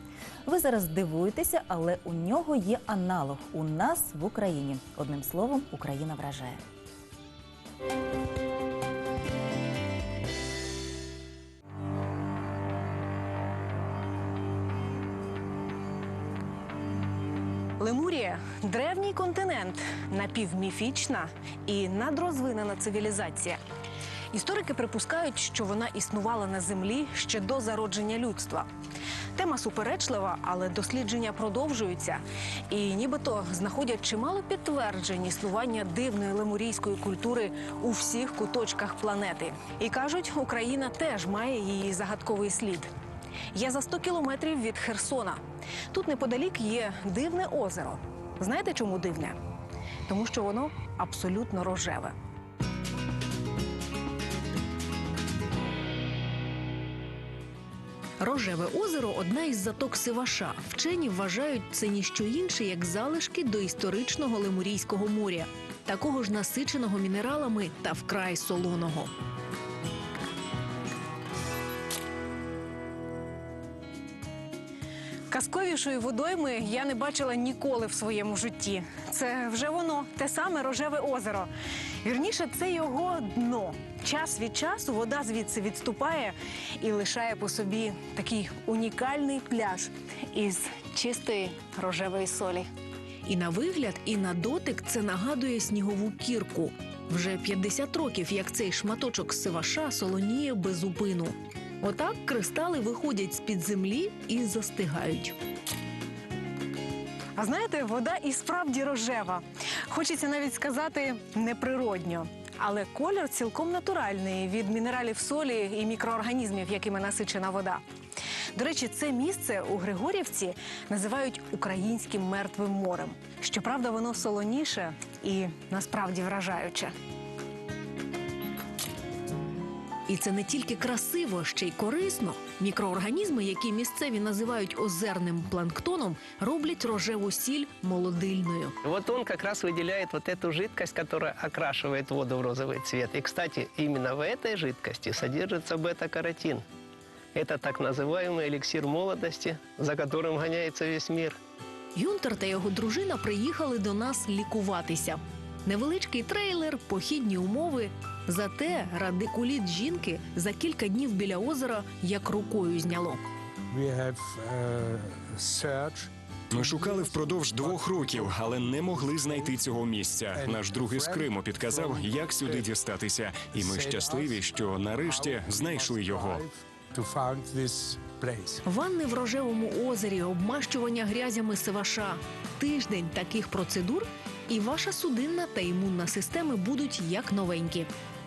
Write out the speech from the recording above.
Ви зараз дивуєтеся, але у нього є аналог у нас в Україні. Одним словом, Україна вражає. Лемурія древній континент, напівміфічна і надрозвинена цивілізація. Історики припускають, що вона існувала на землі ще до зародження людства. Тема суперечлива, але дослідження продовжуються. І нібито знаходять чимало підтверджень існування дивної лемурійської культури у всіх куточках планети. І кажуть, Україна теж має її загадковий слід. Я за 100 кілометрів від Херсона. Тут неподалік є дивне озеро. Знаєте, чому дивне? Тому що воно абсолютно рожеве. Рожеве озеро одна із заток Сиваша. Вчені вважають це ніщо інше, як залишки доісторичного Лемурійського моря, такого ж насиченого мінералами та вкрай солоного. Казковішої водойми я не бачила ніколи в своєму житті. Це вже воно, те саме рожеве озеро. Вірніше, це його дно. Час від часу вода звідси відступає і лишає по собі такий унікальний пляж із чистої рожевої солі. І на вигляд, і на дотик це нагадує снігову кірку. Вже 50 років, як цей шматочок сиваша солоніє без упину. Отак кристали виходять з-під землі і застигають. А знаєте, вода і справді рожева. Хочеться навіть сказати неприродньо. Але колір цілком натуральний від мінералів солі і мікроорганізмів, якими насичена вода. До речі, це місце у Григорівці називають українським мертвим морем. Щоправда, воно солоніше і насправді вражаюче. І це не тільки красиво, ще й корисно. Мікроорганізми, які місцеві називають озерним планктоном, роблять рожеву сіль молодильною. Вот он как раз выделяет вот эту жидкость, которая окрашивает воду в розовий цвет. І кстати, именно в этой жидкости содержится бета-каротин. Это так называемый эликсир молодости, за которым гоняется весь мир. Юнтер та його дружина приїхали до нас лікуватися. Невеличкий трейлер, похідні умови. Зате радикуліт жінки за кілька днів біля озера як рукою зняло. We have uh, searched Ми шукали впродовж двох років, але не могли знайти цього місця. Наш друг із Криму підказав, як сюди дістатися, і ми щасливі, що нарешті знайшли його. Ванни в рожевому озері, обмащування грязями сиваша. Тиждень таких процедур, і ваша судинна та імунна системи будуть як новенькі.